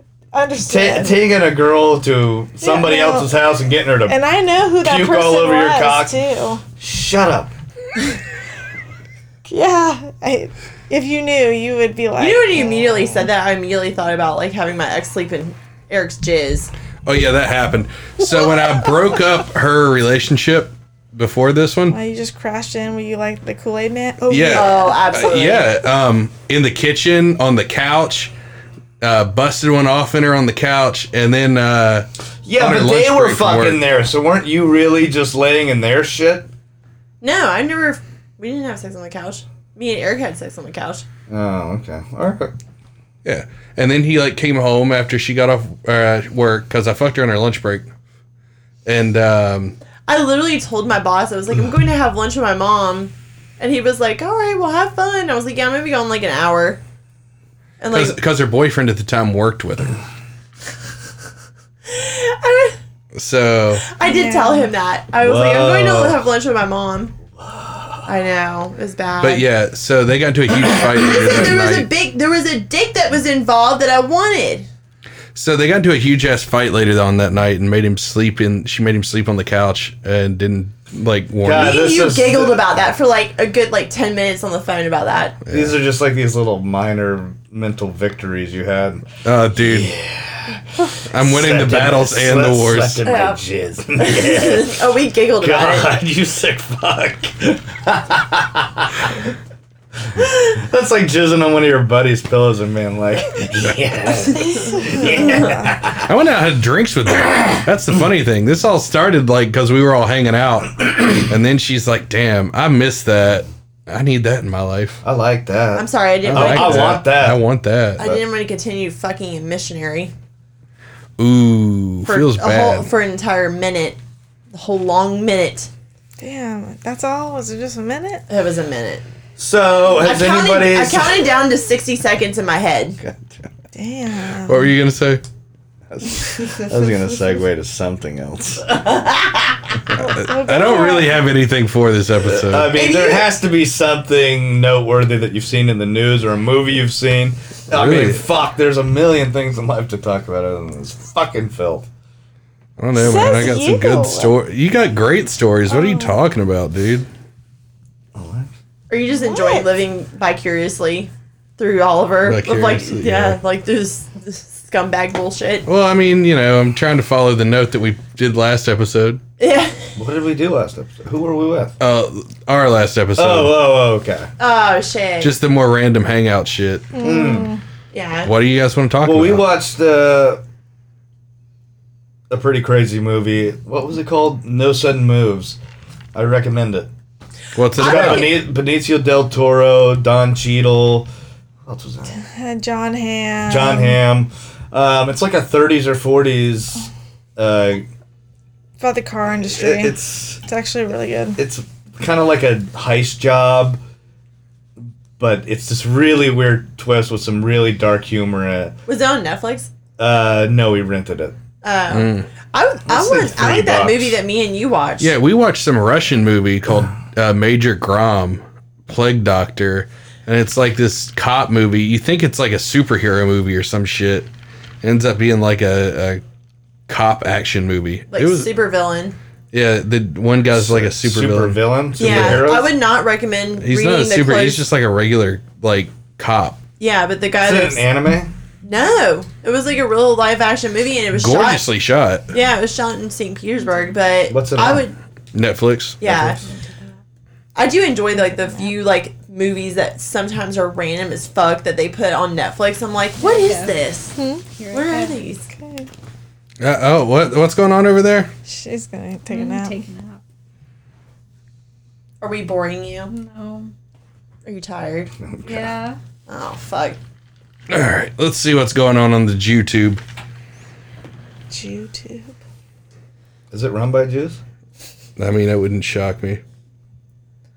ta- understand. taking a girl to somebody Yeah, no. else's house and getting her to and I know who that Puke person all over your was cock. too. shut up. Yeah, I, if you knew, you would be like, You know when you immediately said that, I immediately thought about like having my ex sleep in Eric's jizz. Oh yeah, that happened. So when I broke up her relationship before this one, "Why you just crashed in? Were you like the Kool Aid man?" Oh, Yeah. Oh, absolutely. yeah, um, in the kitchen on the couch, uh, busted one off in her on the couch, and then uh, Yeah, On her but they lunch were break from fucking work. there, so weren't you really just laying in their shit? No, I never. We didn't have sex on the couch. Me and Eric had sex on the couch. Oh, okay. All right. yeah, and then he like came home after she got off uh, work because I fucked her on her lunch break, and um, I literally told my boss, I was like, I'm going to have lunch with my mom. And he was like, all right, well, have fun. I was like, yeah, I'm going to be gone in like an hour. And like, because her boyfriend at the time worked with her, I, so I did Yeah. tell him that. I was like, I'm going Whoa. to have lunch with my mom. I know. It was bad. but yeah, so they got into a huge fight later But Um, There was that a night. big, there was a dick that was involved that I wanted. So they got into a huge ass fight later on that night and made him sleep in. She made him sleep on the couch and didn't like warn. God, him. Me and this you is- giggled about that for like a good like 10 minutes on the phone about that. These are just like these little minor mental victories you had. Oh, dude. I'm winning the Slept in- battles and the slept- wars. slept in my Yeah. jizz. oh, we giggled about it. God, you sick fuck. That's like jizzing on one of your buddy's pillows and being like, yes. I went out and had drinks with them. That's the funny thing. This all started like because we were all hanging out, and then she's like, "Damn, I miss that. I need that in my life. I like that. I'm sorry, I didn't. I want like to, that. want I want I that. didn't want to continue fucking a missionary. Ooh, for feels a bad. whole for an entire minute, a whole long minute. damn, that's all. Was it just a minute? It was a minute. So, I has counted, anybody. I counted down to sixty seconds in my head. Uh, Damn. what were you gonna say? I was going to segue to something else. I don't really have anything for this episode. I mean, there has to be something noteworthy that you've seen in the news or a movie you've seen. I Really? mean, fuck, there's a million things in life to talk about other than this fucking filth. I don't know, man. Oh, I says got some you. good story. You got great stories. What are you talking about, dude? Are you just enjoying What? living vicariously through Oliver? Of like, Vicariously, yeah, yeah. like this, this scumbag bullshit. Well, I mean, you know, I'm trying to follow the note that we did last episode. Yeah. What did we do last episode? Who were we with? Uh, our last episode. Oh, oh, oh, okay. Oh shit. Just the more random hangout shit. yeah. What do you guys want to talk Well, about? we watched uh, a pretty crazy movie. What was it called? No Sudden Moves. I recommend it. What's it I about? Got Beni- Benicio del Toro, Don Cheadle. What else was that? Uh, John Ham. John Hamm. Um, it's like a 30s or 40s. Uh, About the car industry. it- it's, it's actually really good. it's kind of like a heist job, but it's this really weird twist with some really dark humor. In it. Was it on Netflix? Uh, no, we rented it. Oh. I I It's want like I like three that bucks. movie that me and you watched. Yeah, we watched some Russian movie called uh, Major Grom, Plague Doctor, and it's like this cop movie. You think it's like a superhero movie or some shit. Ends up being like a, a cop action movie. Like it was super villain. yeah. The one guy's like a super, villain. villain. Superhero. Yeah. I would not recommend He's reading not a the super. close. He's just like a regular like cop. yeah, but the guy Is it that's an anime? No, it was like a real live action movie, and it was shot. Gorgeously shot. Yeah, it was shot in St. Petersburg, but What's it I on? would, Netflix. yeah, I do enjoy like the few like movies that sometimes are random as fuck that they put on Netflix. I'm like, what is Yeah. this? Here I What are am. these? Okay. Uh, oh, what what's going on over there? Mm, She's gonna take a I'm nap. taking a nap. Are we boring you? No. Are you tired? Yeah. Oh fuck. All right, let's see what's going on on the YouTube. YouTube. Is it run by Jews? I mean, that wouldn't shock me.